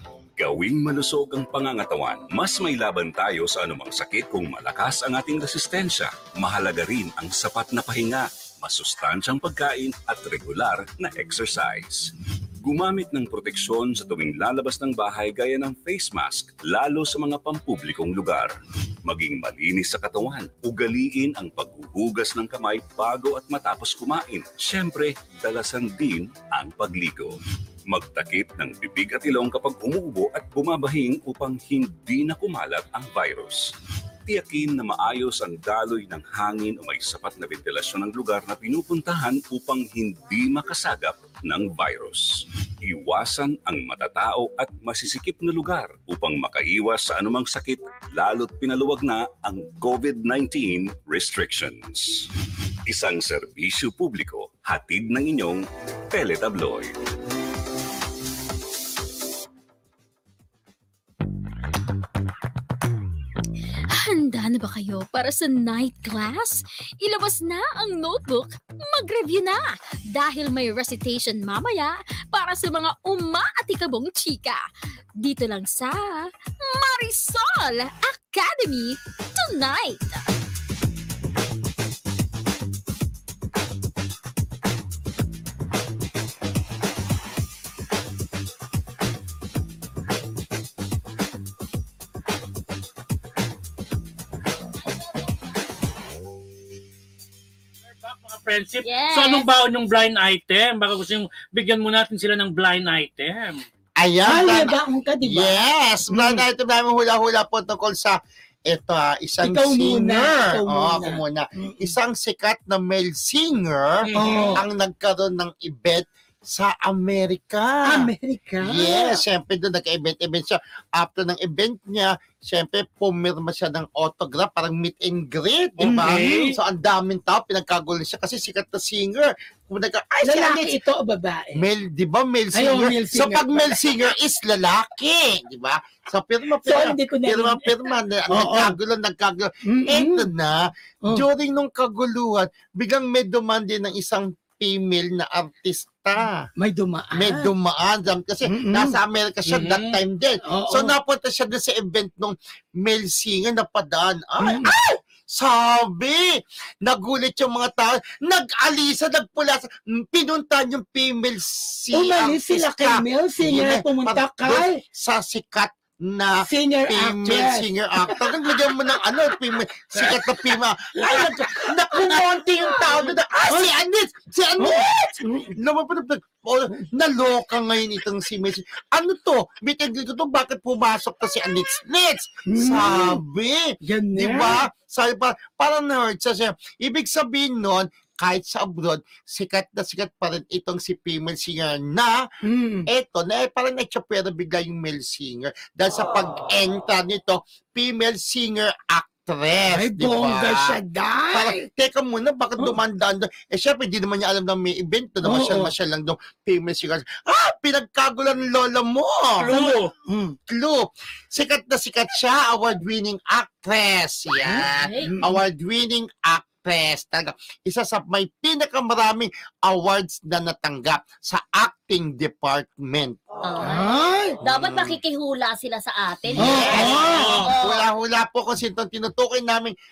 Gawing malusog ang pangangatawan. Mas may laban tayo sa anumang sakit kung malakas ang ating resistensya. Mahalaga rin ang sapat na pahinga, masustansyang pagkain at regular na exercise. Gumamit ng proteksyon sa tuwing lalabas ng bahay gaya ng face mask, lalo sa mga pampublikong lugar. Maging malinis sa katawan, ugaliin ang paghuhugas ng kamay bago at matapos kumain. Siyempre, dalasan din ang pagligo. Magtakip ng bibig at ilong kapag umuubo at bumabahing upang hindi na kumalat ang virus. Tiyakin na maayos ang daloy ng hangin o may sapat na ventilasyon ng lugar na pinupuntahan upang hindi makasagap ng virus. Iwasan ang matatao at masisikip na lugar upang makaiwas sa anumang sakit lalo't pinaluwag na ang COVID-19 restrictions. Isang serbisyo publiko hatid ng inyong teletabloid. Handa na ba kayo para sa night class? Ilabas na ang notebook, mag-review na! Dahil may recitation mamaya para sa mga umaatikabong chika. Dito lang sa Marisol Academy tonight! Back, mga friendship. Yes. So anong baon yung blind item? Baka gusto yung bigyan mo natin sila ng blind item. Ayan. Kaya tama. ba ang ka, di ba? Mm. Yes! Blind item namin hula-hula po tungkol sa ito, ah, isang Ikaw muna, singer. Oo, ikaw muna. ako muna. Mm. Isang sikat na male singer Oo. ang nagkaroon ng event sa Amerika. Amerika. Yes, syempre doon nagka-event-event siya. After ng event niya, syempre pumirma siya ng autograph, parang meet and greet, di ba? Okay. So ang daming tao, pinagkagulan siya kasi sikat na singer. Kung nagka, ay, si Alex, Lalaki ito o babae? Male, di ba male Ay, singer? oh, male so singer pag pala. male singer is lalaki, di ba? So pirma So, pirma, hindi ko na... pirma pirma, na- Oo. nagkagulo, nagkagulo. Mm-mm. Eto na, Oh. during nung kaguluhan, biglang may dumandi ng isang female na artista. May dumaan. May dumaan dyan kasi Mm-mm. nasa Amerika siya that Mm-mm. time Mm-hmm. din. Oo. So napunta siya doon sa event nung male singer na padaan. Ay, Mm. ay! Sabi! Nagulit yung mga tao. Nag-alisa, nagpula. Pinuntahan yung female si Umalis sila kay artista. Mel Singer, Yun eh, pumunta pag- kay Sa sikat na Singer female Actress. singer actor. Nagbigyan mo ng ano, female, sikat na female. Ay, nag, nakumonti yung tao doon. Ah, si Anis! Si Anis! Lumapad na, oh, naloka ngayon itong si Messi. Ano to? Bitag dito to, bakit pumasok to si Anis? Nits! Sabi! Hmm, Yan na. Di ba? Sabi pa, parang na-hurt siya siya. Ibig sabihin nun, kahit sa abroad, sikat na sikat pa rin itong si female singer na Mm. eto, na eh, parang nagtsapwera bigla yung male singer. Dahil Ah. sa pag-enter nito, female singer actress. Ay, di ba? bongga siya, dai. diba? Parang, teka muna, bakit Oh. dumandaan doon? Eh, syempre, di naman niya alam na may event na Oo. masyal-masyal lang doon. Female singer. Ah, pinagkagulan ng lola mo! True. Mm, clue. Sikat na sikat siya, award-winning actress. Yan Mm-hmm. award-winning actress. Talaga, isa sa may pinakamaraming awards na natanggap sa acting department. Ay! oh. Dapat makikihula sila sa atin. Ah, Yes! Oo. Hula-hula po kung sino ang tinutukoy namin